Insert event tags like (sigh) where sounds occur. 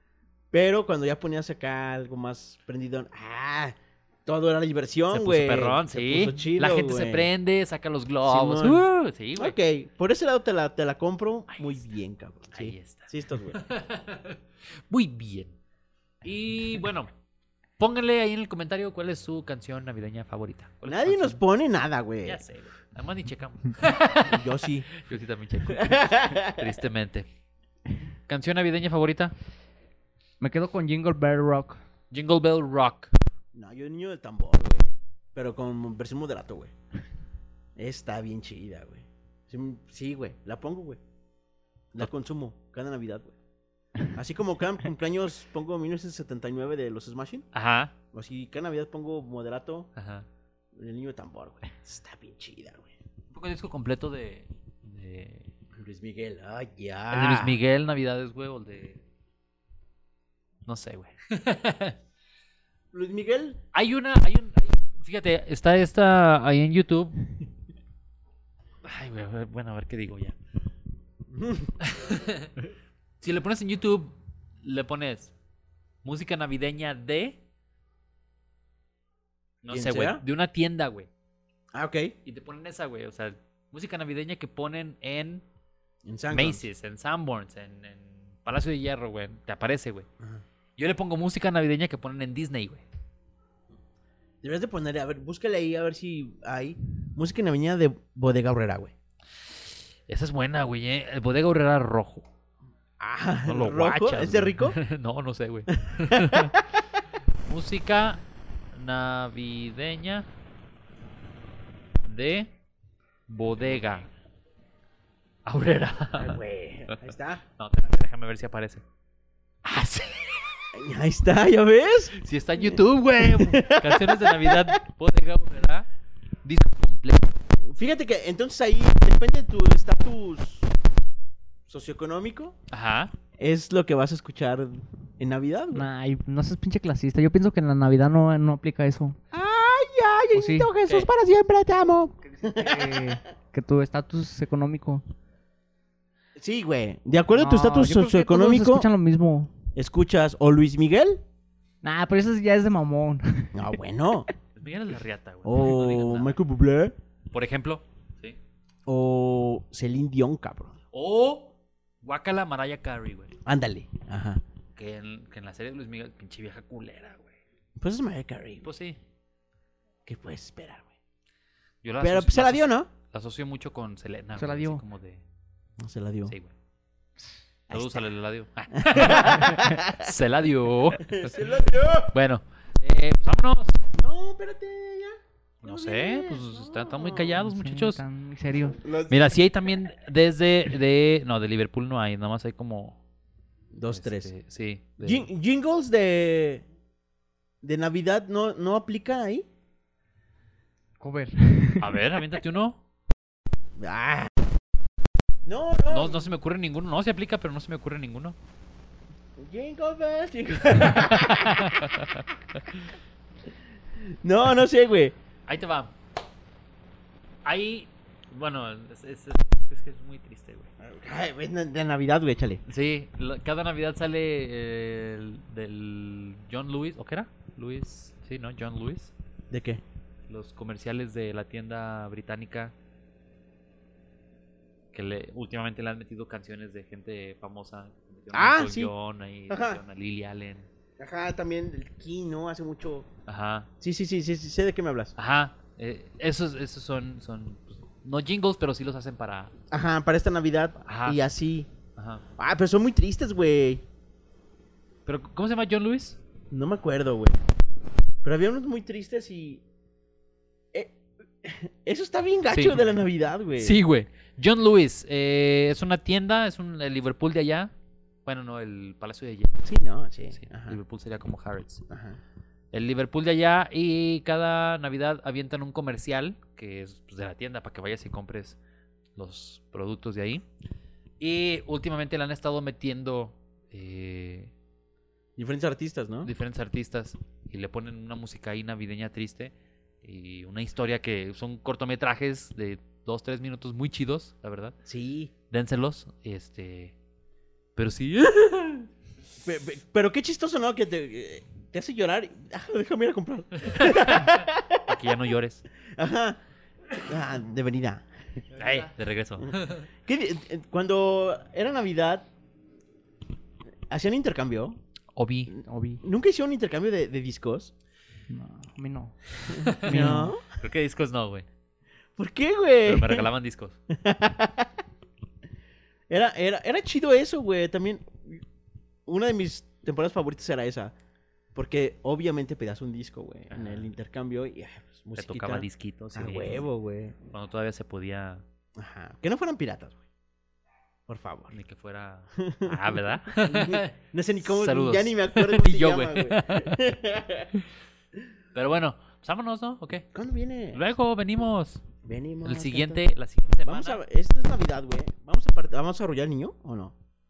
Pero cuando ya ponías acá algo más prendido, ah, todo era Se diversión, puso güey. perrón, Se sí. puso chido, la gente se güey. prende, saca los globos. Simón. uh, sí, güey. Ok, por ese lado te la, te la compro Ahí muy está. bien, cabrón. Sí, Ahí está. sí, estás, (laughs) güey. Muy bien. Y bueno, pónganle ahí en el comentario cuál es su canción navideña favorita. ¿Cuál es su Nadie nos canción? pone nada, güey. Ya sé, güey. Además ni checamos. (laughs) Yo sí. Yo sí también (laughs) checo. Tristemente. ¿Canción navideña favorita? Me quedo con Jingle Bell Rock. Jingle Bell Rock. No, yo niño del tambor, güey. Pero con versión moderato, güey. Está bien chida, güey. Sí, m- Sí, güey. La pongo, güey. La consumo cada Navidad, güey. Así como cada cumpleaños pongo 1979 de los Smashing. Ajá, Así cada Navidad pongo moderato ajá. el niño de tambor, güey. Está bien chida, güey. Un poco el disco completo de. de Luis Miguel, ay, ya. El de Luis Miguel, Navidades, güey, o el de. No sé, güey. Luis Miguel, Hay una. Hay un, hay- fíjate, está esta ahí en YouTube. Ay, güey, güey, bueno, a ver qué digo (laughs) ya. si le pones en YouTube, le pones música navideña de. No ¿Quién sé, güey. sea? De una tienda, güey. (laughs) Ah, ok. Y te ponen esa, güey. O sea, música navideña que ponen en En sangre. Macy's, en Sanborns, en, en Palacio de Hierro, güey. Te aparece, güey. Yo le pongo música navideña que ponen en Disney, güey. Deberías de poner, a ver, búscale ahí a ver si hay música navideña de Bodega Horrera, güey. Esa es buena, güey. ¿eh? El Bodega Horrera Rojo. Ah, (laughs) No lo ¿rojo? guachas, ¿Es de güey. (laughs) rico? no, no sé, (laughs) güey. Música navideña de bodega. Aurera. Ay, güey. Ahí está. No, espérate, déjame ver si aparece. Ah, sí. Ay, Ahí está, ¿ya ves? Sí está en YouTube, (laughs) güey. Canciones de Navidad, bodega Aurera. Disco completo. Fíjate que entonces ahí depende de tu estatus socioeconómico. Ajá. Es lo que vas a escuchar en Navidad, güey. Nah, y no seas pinche clasista. Yo pienso que en la Navidad no, no aplica eso. Ay, Pues sí. Niñito Jesús, para siempre te amo. Que, que tu estatus económico. Sí, güey. De acuerdo a tu No, estatus yo creo que todos socioeconómico, escuchan lo mismo. escuchas o (laughs) Luis Miguel. Nah, pero eso ya es de mamón. No, bueno. Miguel es la riata, güey. No digas o nada. Michael Bublé. Por ejemplo. Sí. O Celine Dion, cabrón. O Guacala Mariah Carey, güey. Ándale. Ajá. Que en, que en la serie de Luis Miguel, pinche vieja culera, güey. Pues es Mariah Carey. güey. Pues sí. ¿Qué puedes esperar, güey? Yo la Pero asocio- pues, se la dio, asocio- ¿no? La asocio mucho con Selena. Se la güey, así dio. como de- Se la dio. Sí, güey. Ahí Saludos está. a la- la (laughs) dio. (laughs) se la dio. ¡Se la dio! Bueno, eh, pues vámonos. No, espérate, ya. No No sé, vienes, pues no. están, están muy callados, (laughs) Sí, muchachos. Tan serios. Mira, sí hay también desde de. No, de Liverpool no hay, nada más hay como. Dos, este, tres. Sí. de- Jin- ¿Jingles de. de Navidad no, no aplica ahí? Cover. A ver, aviéntate uno. Ah. No, no. No, no se me ocurre ninguno. No se aplica, pero no se me ocurre ninguno. Jingle bells, jingle- (laughs) no, no sé, güey. Ahí te va. Ahí. Bueno, es, es- es- es que es muy triste, güey. Ay, güey, na- de Navidad, güey, échale. Sí, la- cada Navidad sale eh, el- del John Lewis, ¿o qué era? Lewis, sí, ¿no? John Lewis. ¿De qué? Los comerciales de la tienda británica que le, últimamente le han metido canciones de gente famosa. Le metieron a Ah, Michael sí. John, ahí le Ajá. metieron a Lily Allen. Ajá, también el Key, ¿no? Hace mucho. Ajá, Sí, sí, sí, sí, sí, sé de qué me hablas. ajá. eh, esos, esos son, son pues, no jingles, pero sí los hacen para... Ajá, para esta Navidad. Ajá. Y así. Ajá. Ah, pero son muy tristes, güey. Pero, ¿cómo se llama John Lewis? No me acuerdo, güey. Pero había unos muy tristes y. Eh, (laughs) Eso está bien gacho Sí. de la Navidad, güey. Sí, güey. John Lewis, eh, es una tienda, es un el Liverpool de allá. Bueno, no, el Palacio de allá. Sí, no, sí. Sí, Ajá. Liverpool sería como Harrods. Ajá. El Liverpool de allá y cada Navidad avientan un comercial que es pues, de la tienda para que vayas y compres los productos de ahí. Y últimamente le han estado metiendo eh, Diferentes artistas, ¿no? diferentes artistas y le ponen una música ahí navideña triste y una historia que son cortometrajes de dos, tres minutos muy chidos, la verdad. Sí. dénselos. Este. Pero sí. Pe- pe- Pero qué chistoso, ¿no? Que te, eh, te hace llorar. y- (laughs) Ah, déjame ir a comprar. Para que ya no llores. Ajá. Ah, de venida. Ay, de regreso. ¿Qué di- eh, Cuando era Navidad, ¿hacían intercambio? Obi. Obi. ¿Nunca hicieron intercambio de, de discos? No, a mí no. A mí (laughs) No. Creo que discos no, güey. ¿Por qué, güey? Pero me regalaban discos. Era, era, era chido eso, güey. También, una de mis temporadas favoritas era esa. Porque obviamente pedías un disco, güey, en Ajá. el intercambio y ah, pues, Te musiquita. tocaba disquitos. A CDs, huevo, güey. Cuando todavía se podía, Ajá. Que no fueran piratas, güey. Por favor. ni que fuera. Ah, ¿verdad? No sé ni cómo, Saludos. ya ni (laughs) me acuerdo cómo Y se yo, llama, güey. güey. (laughs) Pero bueno, pues vámonos, ¿no? ¿O qué? ¿Cuándo viene? Luego venimos. Venimos. El canta. siguiente, la siguiente semana. Vamos a... Esta es Navidad, güey. Vamos a, part- ¿Vamos a arrollar al niño o no?